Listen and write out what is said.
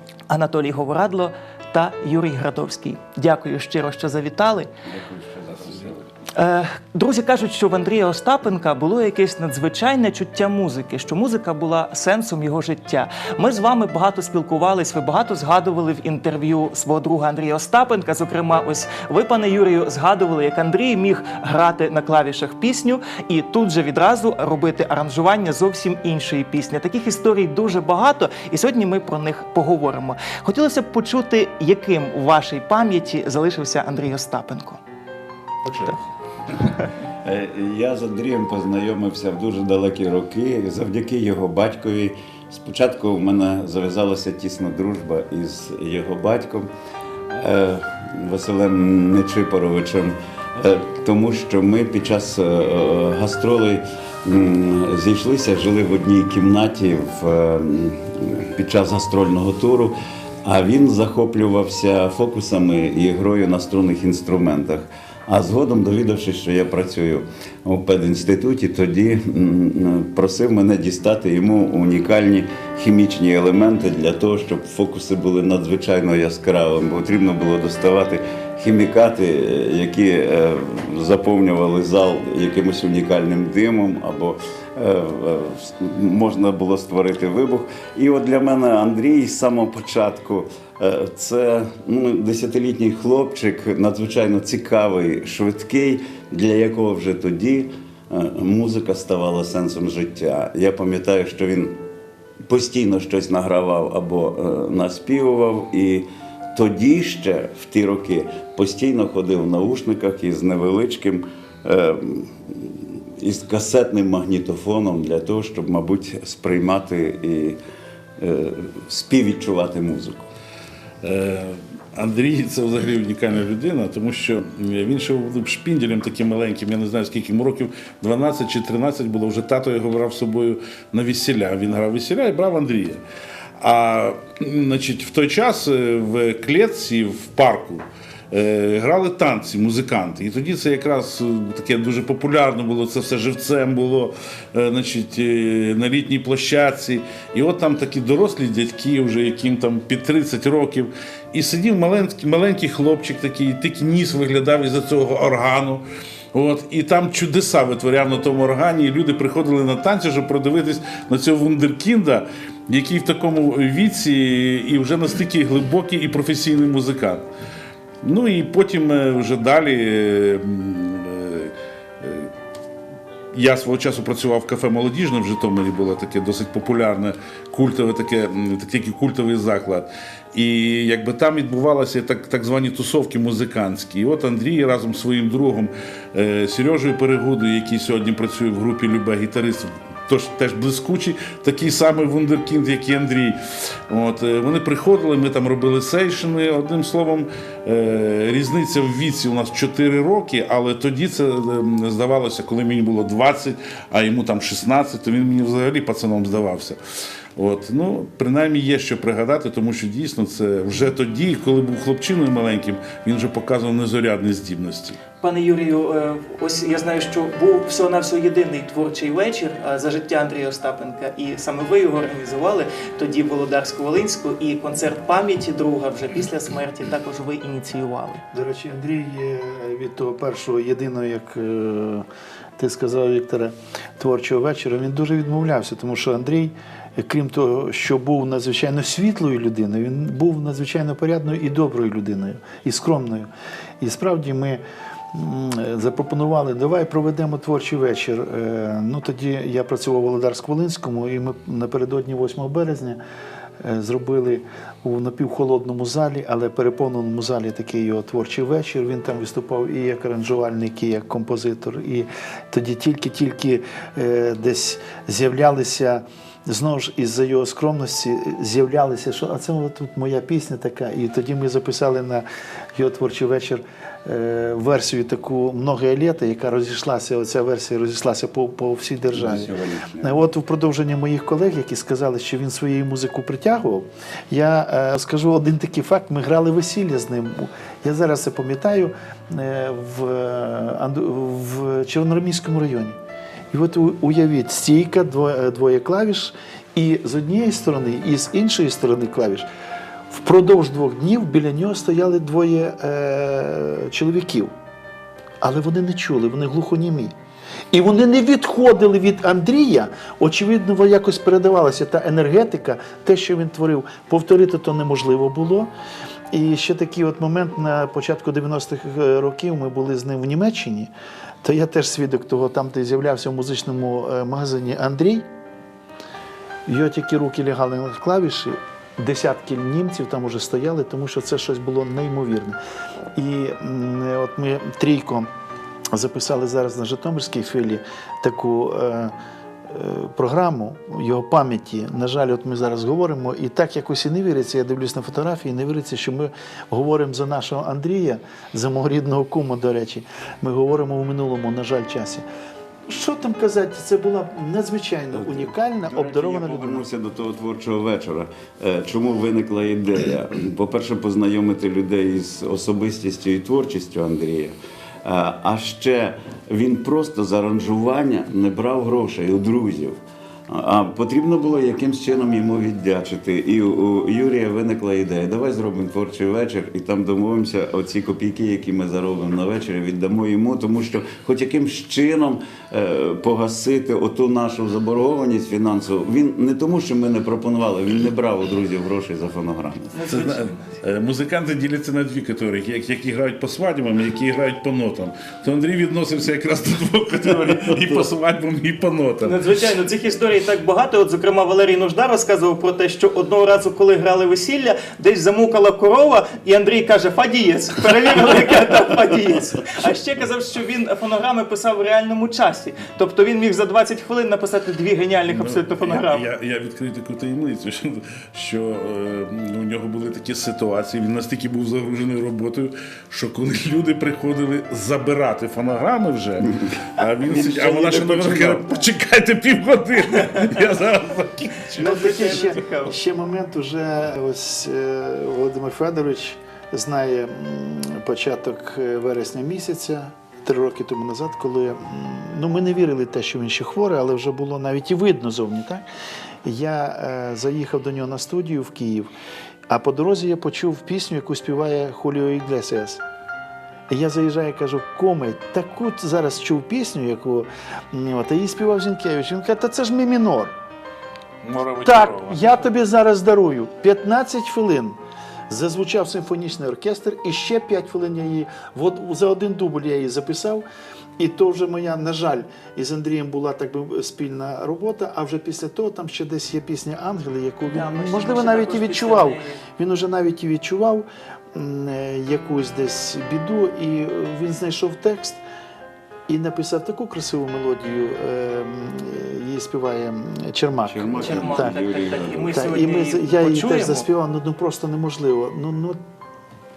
Анатолій Говорадло та Юрій Градовський. Дякую щиро, що завітали. Е, Друзі кажуть, що в Андрія Остапенка було якесь надзвичайне чуття музики, що музика була сенсом його життя. Ми з вами багато спілкувались, ви багато згадували в інтерв'ю свого друга Андрія Остапенка. Зокрема, ось ви, пане Юрію, згадували, як Андрій міг грати на клавішах пісню і тут же відразу робити аранжування зовсім іншої пісні. Таких історій дуже багато, і сьогодні ми про них поговоримо. Хотілося б почути, яким у вашій пам'яті залишився Андрій Остапенко. Е, Я з Андрієм познайомився в дуже далекі роки завдяки його батькові. Спочатку в мене зав'язалася тісна дружба із його батьком е, Василем Нечипоровичем, е, тому що ми під час е, е, гастролей зійшлися, жили в одній кімнаті е, під час гастрольного туру. А він захоплювався фокусами і грою на струнних інструментах. А згодом, довідавшись, що я працюю у педінституті, тоді просив мене дістати йому унікальні хімічні елементи для того, щоб фокуси були надзвичайно яскравими. Потрібно було доставати хімікати, е, які е, заповнювали зал якимось унікальним димом або е, можна було створити вибух. І от для мене Андрій з самого початку це ну, десятилітній хлопчик, надзвичайно цікавий, швидкий, для якого вже тоді е, музика ставала сенсом життя. Я пам'ятаю, що він постійно щось награвав або е, наспівував. І тоді ще в ті роки постійно ходив в наушниках із невеличким. Е, із касетним магнітофоном для того, щоб, мабуть, сприймати і е, співвідчувати музику. Е, Андрій це взагалі унікальна людина, тому що він ще був шпінділем таким маленьким, я не знаю скільки йому років, 12 чи 13 було, вже тато його брав з собою на весіля. Він грав весіля і брав Андрія. А значить, в той час е, в клетці в парку грали танці, музиканти. І тоді це якраз е, таке дуже популярно було, це все живцем було е, значить, е, на літній площадці. І от там такі дорослі дядьки, вже яким там під 30 років. І сидів маленький, маленький хлопчик такий, тільки ніс виглядав із-за цього органу. От, і там чудеса витворяв на тому органі, і люди приходили на танці, щоб продивитись на цього вундеркінда, який в такому віці і вже настільки глибокий і професійний музикант. Ну і потім е, вже далі. е, е, я свого часу працював в кафе Молодіжне в Житомирі, було таке досить популярне, культове, таке, такий культовий заклад. І якби там відбувалися так, так звані тусовки музикантські. І от Андрій разом з своїм другом Сережею Перегудою, який сьогодні працює в групі Любе гітарист, Тож теж блискучий, такий самий вундеркінд, як і Андрій. От, е, вони приходили, ми там робили сейшини. Одним словом, е, різниця в віці у нас 4 роки, але тоді це е, здавалося, коли мені було 20, а йому там 16, то він мені взагалі пацаном здавався. От, ну, принаймні є що пригадати, тому що дійсно це вже тоді, коли був хлопчиною маленьким, він вже показував незорядні здібності. Пане Юрію, е, ось я знаю, що був всього на всього єдиний творчий вечір за життя Андрія Остапенка, і саме ви його організували тоді в Володарську-Волинську, і концерт пам'яті друга вже після смерті також ви ініціювали. До речі, Андрій є від того першого єдиного, як е, ти сказав, Вікторе, творчого вечора, він дуже відмовлявся, тому що Андрій, крім того, що був надзвичайно світлою людиною, він був надзвичайно порядною і доброю людиною, і скромною. І справді ми. Запропонували, давай проведемо творчий вечір. Е, Ну тоді я працював у Володарськ-Волинському, і ми напередодні 8 березня е, зробили у напівхолодному залі, але переповненому залі такий його творчий вечір. Він там виступав і як аранжувальник, і як композитор. І тоді тільки-тільки е, десь з'являлися знову ж із-за його скромності з'являлися, що а це тут моя пісня така. І тоді ми записали на його творчий вечір е, версію таку «Много літа», яка розійшлася, оця версія розійшлася по, по всій державі. Е, От у продовження моїх колег, які сказали, що він своєю музику притягував, я е, скажу один такий факт: ми грали весілля з ним. Я зараз це пам'ятаю е, в, е, в Червоноармійському районі. І от уявіть, стійка, двоє, двоє клавіш, і з однієї сторони, і з іншої сторони клавіш. Впродовж двох днів біля нього стояли двоє е, чоловіків. Але вони не чули, вони глухонімі. І вони не відходили від Андрія. Очевидно, якось передавалася та енергетика, те, що він творив. Повторити то неможливо було. І ще такий от момент на початку 90-х років ми були з ним в Німеччині. То я теж свідок того, там, де з'являвся в музичному е, магазині Андрій. Його тільки руки лягали на клавіші, десятки німців там уже стояли, тому що це щось було неймовірне. І от ми трійко записали зараз на Житомирській філі таку е, е, програму його пам'яті. На жаль, от ми зараз говоримо, і так якось і не віриться. Я дивлюсь на фотографії, не віриться, що ми говоримо за нашого Андрія, за мого рідного кума, до речі. Ми говоримо у минулому, на жаль, часі. Що там казати, це була надзвичайно унікальна, До обдарована Я людина. до того творчого вечора. Е, Чому виникла ідея? По-перше, познайомити людей з особистістю і творчістю Андрія. А ще він просто за аранжування не брав грошей у друзів. А потрібно було якимсь чином йому віддячити. І у Юрія виникла ідея: давай зробимо творчий вечір і там домовимося оці копійки, які ми заробимо на вечері, віддамо йому, тому що хоч якимсь чином е, погасити оту нашу заборгованість фінансову. Він не тому, що ми не пропонували, він не брав у друзів грошей за фонограму. Це е, музиканти діляться на дві категорії: як- які грають по свадьбам, які грають по нотам. То Андрій відносився якраз до двох категорій і по свадьбам, і по нотам. Надзвичайно, цих історій так багато. От, зокрема, Валерій Нужда розказував про те, що одного разу, коли грали весілля, десь замукала корова, і Андрій каже Фадієць. Перевірили, яке там Фадієць. А ще казав, що він фонограми писав в реальному часі. Тобто він міг за 20 хвилин написати дві геніальних абсолютно фонограми. Ну, Я, я, я відкрию таку таємницю, що, що е, у нього були такі ситуації. Він настільки був загружений роботою, що коли люди приходили забирати фонограми вже, а він, а вона ще почекайте півгодини. Я зараз закінчу. Ну, такий ще, ще момент уже ось е, Володимир Федорович знає початок е, вересня місяця. Три роки тому назад, коли ну ми не вірили в те, що він ще хворий, але вже було навіть і видно зовні. Так я е, заїхав до нього на студію в Київ, а по дорозі я почув пісню, яку співає Хуліо Іглесіас. І я заїжджаю кажу, коми, таку зараз чув пісню, яку от, її співав Зінкевич. Він каже, та це ж мі мінор. Так, я тобі зараз дарую 15 хвилин. Зазвучав симфонічний оркестр, і ще 5 хвилин я її от за один дубль я її записав. І то вже моя, на жаль, із Андрієм була так би спільна робота. А вже після того там ще десь є пісня Ангели, яку він Да, можливо навіть і відчував. Він уже навіть і відчував якусь десь біду, і е, він знайшов текст і написав таку красиву мелодію. е, е, Її співає Чермак. Чермак, Чермак, Так. так, так, так. І ми так, сьогодні і ми, я її почуємо. теж заспівав, ну, ну просто неможливо. Ну, ну,